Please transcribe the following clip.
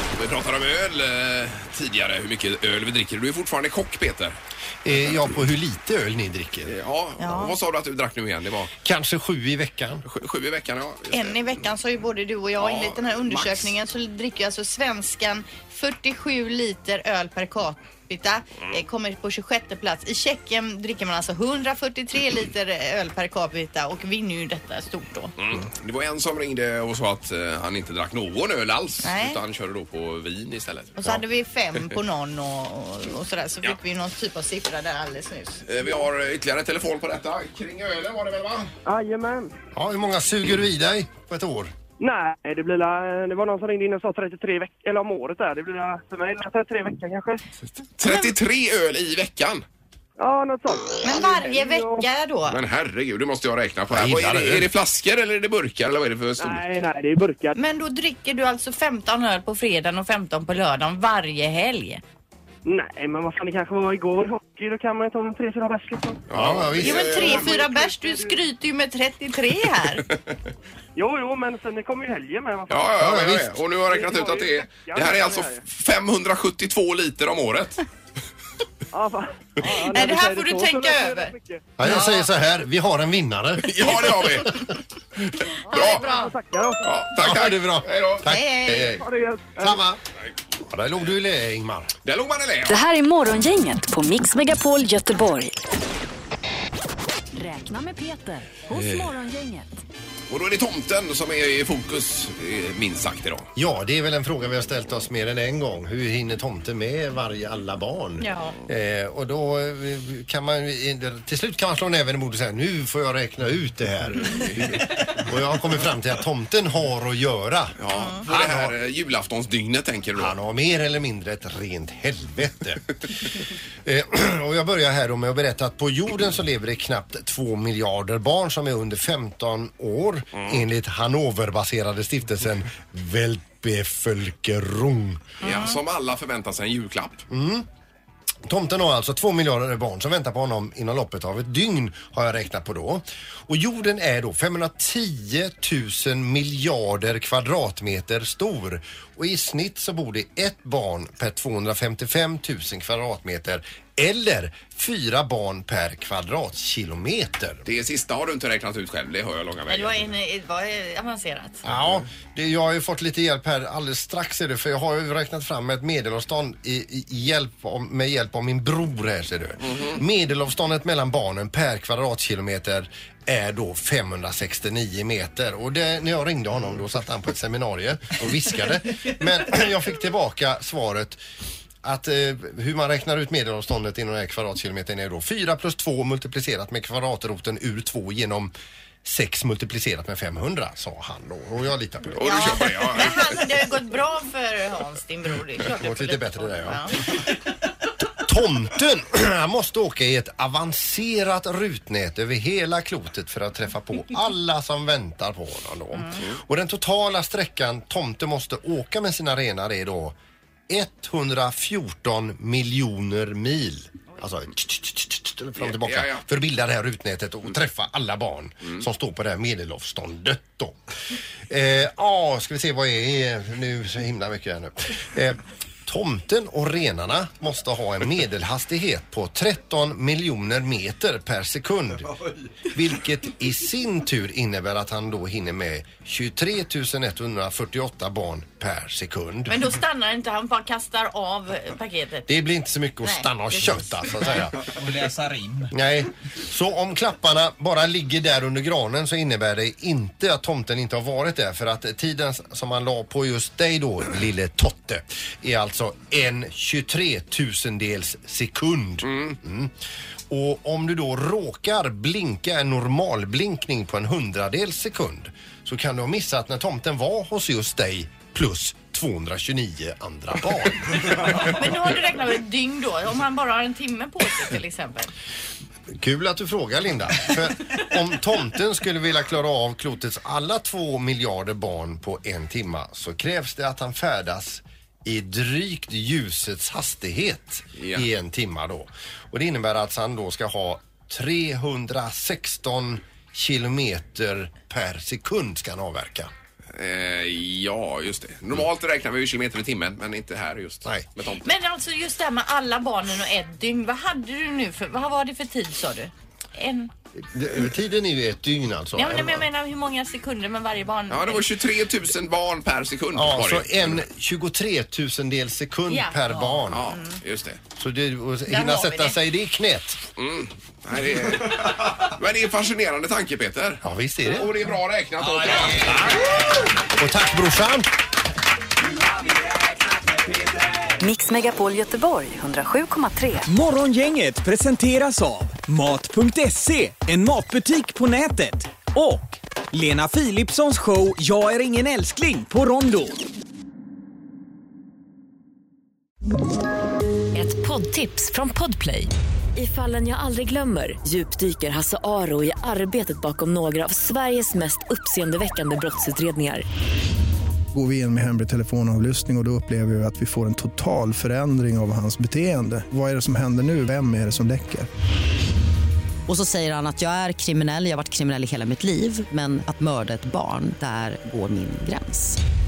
Vi pratade om öl eh, tidigare, hur mycket öl vi dricker. Du är fortfarande kock, Peter. Eh, ja, på hur lite öl ni dricker. Ja, vad sa du att du drack nu igen? Det var Kanske sju i veckan. sju, sju i veckan, ja. Just det. En i veckan så har ju både du och jag enligt den här undersökningen så dricker ju alltså svenskan 47 liter öl per capita. Eh, Kommer på 26 plats. I Tjeckien dricker man alltså 143 liter öl per capita och vinner ju detta stort då. Mm. Det var en som ringde och sa att eh, han inte drack någon öl alls Nej. utan körde då på vin istället. Och så hade vi fem på någon och, och, och sådär så fick vi någon typ av siffra där alldeles nyss. Eh, Vi har ytterligare telefon på detta. Kring ölen var det väl va? Jajamän. Ja, hur många suger du i dig på ett år? Nej, det blir la- Det var någon som ringde in och sa 33 veckor, eller om året där. Det blir la- för mig la- 33 veckor kanske. 33 öl i veckan! Ja, något sånt. Men varje vecka då? Men herregud, det måste jag räkna på. Jag Här. Vad är, gillar det, öl. är det flaskor eller är det burkar eller vad är det för stor? Nej, nej, det är burkar. Men då dricker du alltså 15 öl på fredagen och 15 på lördagen varje helg? Nej, men vad fan, det kanske var igår hockey. Då kan man ju ta en 3-4 bärs liksom. Ja, ja visst. Jo men 3-4 bärs, du skryter ju med 33 här. Jo, jo, men sen kommer ju helgen med. Vad fan. Ja, ja, Ja, ja, visst. ja. Och nu har jag räknat ut att det är... Det här är alltså 572 liter om året. Ja, fan. Ja, när Nej, det här säger får du så, så tänka låter det över. rätt mycket. Ja, jag säger så här, vi har en vinnare. Ja, det har vi! Bra! Jag tackar då. Ja, tack, Ja, tack! det är bra. Hej då! Tack. Hej, hej. Ha det gött. Samma. Ja, där låg du i lä, Ingmar. Där låg man i lä. Det här är Morgongänget på Mix Megapol Göteborg. Räkna med Peter hos Morgongänget. Och då är det tomten som är i fokus, eh, minst sagt, idag. Ja, det är väl en fråga vi har ställt oss mer än en gång. Hur hinner tomten med varje alla barn? Ja. Eh, och då eh, kan man ju- till slut kan man slå näven i bordet och säga nu får jag räkna ut det här. Mm. och jag har kommit fram till att tomten har att göra. Ja, för det här eh, julaftonsdygnet tänker du då? Han har mer eller mindre ett rent helvete. eh, och jag börjar här då med att berätta att på jorden så lever det knappt 2 miljarder barn som är under 15 år Mm. enligt Hannoverbaserade stiftelsen Weltbevölkerung. Ja, som alla förväntar sig en julklapp. Mm. Tomten har alltså två miljarder barn som väntar på honom inom loppet av ett dygn har jag räknat på då. Och jorden är då 510 000 miljarder kvadratmeter stor och i snitt så bor det ett barn per 255 000 kvadratmeter eller fyra barn per kvadratkilometer. Det sista har du inte räknat ut själv, det hör jag långa Men det vägen. var, en, det var eh, avancerat. Ja, det, jag har ju fått lite hjälp här alldeles strax är det för jag har ju räknat fram ett medelavstånd i, i i hjälp om, med hjälp av min bror här ser du. Medelavståndet mellan barnen per kvadratkilometer är då 569 meter och det, när jag ringde honom då satt han på ett seminarium och viskade. Men jag fick tillbaka svaret att eh, hur man räknar ut medelavståndet inom den här kvadratkilometern är då 4 plus 2 multiplicerat med kvadratroten ur 2 genom 6 multiplicerat med 500 sa han då och jag litar på det. Och du köper det, ja. Men han, det har ju gått bra för Hans, din bror. Det är klart Det låter får lite bättre där, ja. Ja. Tomten han måste åka i ett avancerat rutnät över hela klotet för att träffa på alla som väntar på honom då. Mm. Och den totala sträckan tomten måste åka med sina renar är då 114 miljoner mil. Alltså tch, tch, tch, tch, tch, fram och tillbaka. Ja, ja. För att bilda det här rutnätet och träffa alla barn som står på det här medelavståndet då. Eh, Ja, ska vi se vad är eh, nu så himla mycket här nu. Eh, Tomten och renarna måste ha en medelhastighet på 13 miljoner meter per sekund. Vilket i sin tur innebär att han då hinner med 23 148 barn per sekund. Men då stannar inte han, bara kastar av paketet. Det blir inte så mycket att Nej, stanna och precis. köta så att säga. Och läsa rim. Nej, så om klapparna bara ligger där under granen så innebär det inte att tomten inte har varit där för att tiden som han la på just dig då, lille Totte, är alltså en 23 tusendels sekund. Mm. Och om du då råkar blinka en normal blinkning på en hundradels sekund så kan du ha missat när tomten var hos just dig plus 229 andra barn. Men då har du räknat med ett dygn då, om han bara har en timme på sig till exempel. Kul att du frågar Linda. För om tomten skulle vilja klara av klotets alla två miljarder barn på en timma så krävs det att han färdas i drygt ljusets hastighet Ja. i en timma då. Och det innebär att han då ska ha 316 kilometer per sekund ska han avverka. Eh, ja, just det. Normalt räknar vi ju kilometer i timmen, men inte här just. Nej. Med tomten. Men alltså just det här med alla barnen och ett dygn. Vad hade du nu för, vad var det för tid sa du? En? Det- Tiden är ju ett dygn alltså. Ja, men jag menar hur många sekunder med varje barn? Ja, det var 23 000 barn per sekund. Ja, var så det. en 23 000 sekund Ja. per Ja. barn. Ja, just det. Så det, och har hinna vi sätta det. sig i det knät. Nej, det är... Men det är en fascinerande tanke, Peter. Ja, visst är det. Och det är bra räknat också. Och tack brorsan! Mix Megapol Göteborg 107,3. Morgongänget presenteras av Mat.se, en matbutik på nätet. Och Lena Philipssons show Jag är ingen älskling på Rondo. Ett poddtips från Podplay. I fallen jag aldrig glömmer djupdyker Hasse Aro i arbetet bakom några av Sveriges mest uppseendeväckande brottsutredningar. Går vi in med hemlig telefonavlyssning och, och då upplever vi att vi får en total förändring av hans beteende. Vad är det som händer nu? Vem är det som läcker? Och så säger han att jag är kriminell, jag har varit kriminell i hela mitt liv men att mörda ett barn, där går min gräns.